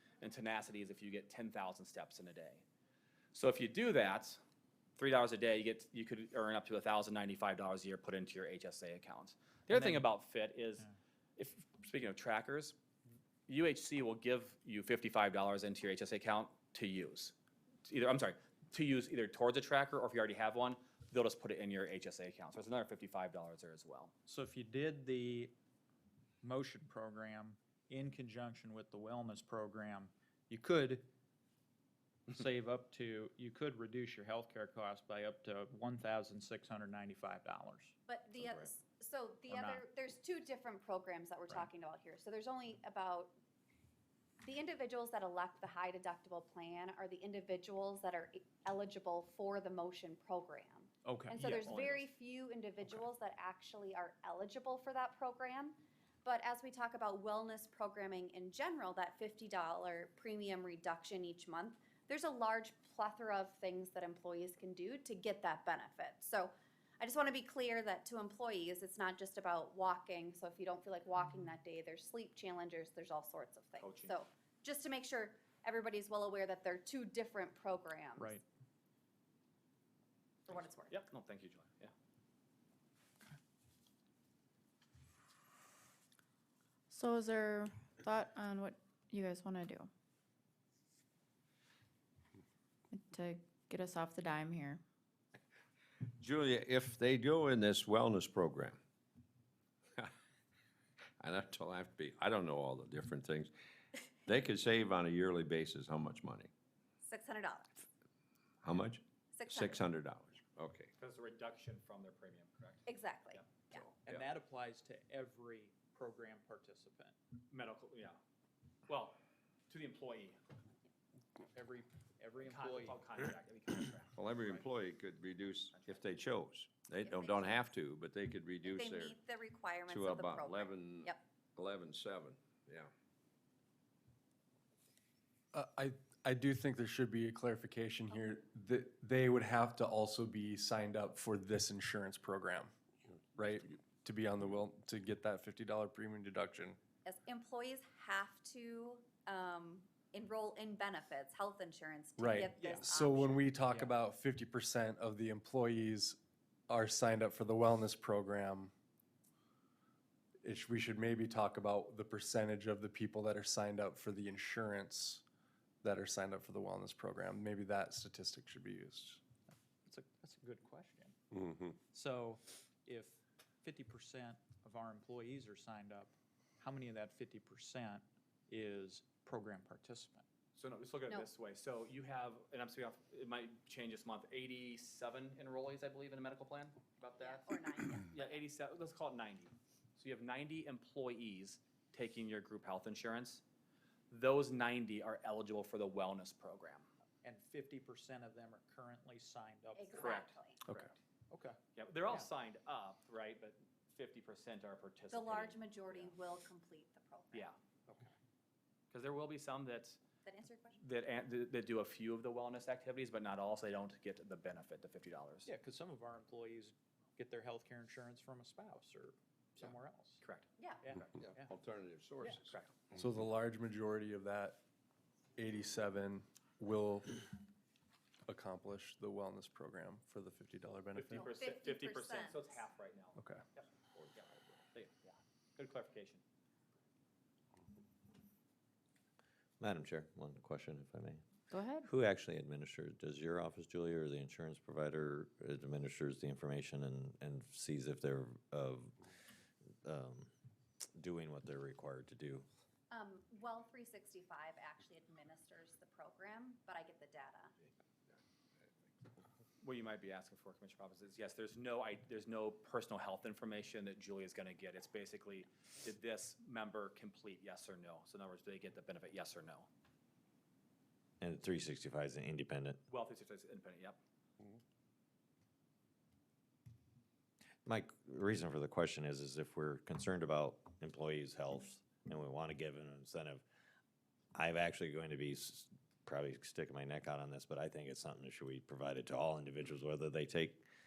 And tenacity is if you get ten thousand steps in a day. So if you do that, three dollars a day, you get, you could earn up to thousand ninety-five dollars a year put into your HSA account. The And other thing then- about Fit is, if, speaking of trackers, UHC will give you fifty-five dollars into your HSA account to use. To Either, I'm sorry, to use either towards a tracker or if you already have one, they'll just put it in your HSA account. So it's another fifty-five dollars there as well. So if you did the motion program in conjunction with the wellness program, you could save up to, you could reduce your healthcare costs by up to one thousand six hundred ninety-five dollars. But the Sounds other, so the Or not. other, there's two different programs that we're Right. talking about here. So there's only about, the individuals that elect the high deductible plan are the individuals that are e-, eligible for the motion program. Okay. And so there's very few individuals that actually are eligible for that program. But as we talk about wellness programming in general, that $50 premium reduction each month, there's a large plethora of things that employees can do to get that benefit. So I just want to be clear that to employees, it's not just about walking. So if you don't feel like walking that day, there's sleep challenges, there's all sorts of things. Coaching. So just to make sure everybody's well aware that they're two different programs. Right. For what it's worth. Yep, no, thank you, Julie, yeah. So is there thought on what you guys want to do? To get us off the dime here. Julia, if they do in this wellness program, and I told I have to be, I don't know all the different things, they could save on a yearly basis how much money? $600. How much? $600. Six hundred dollars, okay. Because it's a reduction from their premium, correct? Exactly. Yep. Yeah. And that applies to every program participant, Medical, yeah. Well, to the employee. every, every Con- employee. it's all contract, every contract. Well, every Right. employee could reduce if they chose. They If they don't, don't chose. have to, but they could They reduce meet their, the requirements to of the about program. eleven, Yep. eleven-seven, yeah. Uh, I, I do think there should be a clarification here that they would have to also be signed up for this insurance program, right? To be on the will, to get that fifty dollar premium deduction. Yes, employees have to um, enroll in benefits, health insurance to Right. get this So when option. we talk Yeah. about fifty percent of the employees are signed up for the wellness program, it, sh- we should maybe talk about the percentage of the people that are signed up for the insurance that are signed up for the wellness program. Maybe that statistic should be used. That's a, that's a good question. Mm-hmm. So if fifty percent of our employees are signed up, how many of that fifty percent is program participant? So no, let's look at it No. this way. So you have, and I'm speaking off, it might change this month, eighty-seven enrollees, I believe, in a medical plan, about that? Or nine, Yeah, yeah. eighty-seven, let's call it ninety. So you have ninety employees taking your group health insurance. Those ninety are eligible for the wellness program. And fifty percent of them are currently signed up? for- Correct. Exactly. Okay. Okay. Yeah, they're all Yeah. signed up, right, but fifty percent are participating. The large majority will complete the program. Yeah, Okay. because there will be some that, Did that answer your question? that, an- that do a few of the wellness activities, but not all, so they don't get the benefit, the fifty dollars. Yeah, because some of our employees get their health care insurance from a spouse or somewhere else. Correct, Yeah. Yeah, Yeah, yeah. alternative sources. correct. So the large majority of that eighty-seven will accomplish the wellness program for the fifty dollar Fifty benefit? percent, fifty percent, so it's 50%. half right now. Okay. Yep. Yeah, there you go. Yeah. Good clarification. Madam Chair, one question if I may. Go ahead. Who actually administers? Does your office, Julia, or the insurance provider administers the information and, and sees if they're, uh, um, doing what they're required to do? Um, Well, 365 actually administers the program, but I get the data. What you might be asking for, Commissioner Poppins, is yes, there's no, I, there's no personal health information that Julia's gonna get. It's basically, did this member complete yes or no? So in other words, do they get the benefit, yes or no? And three sixty-five is an independent. Well, if it's it's independent, yep. My c- reason for the question is, is if we're concerned about employees' health and we want to give an incentive, I'm actually going to be s- probably sticking my neck out on this, but I think it's something that should be provided to all individuals, whether they take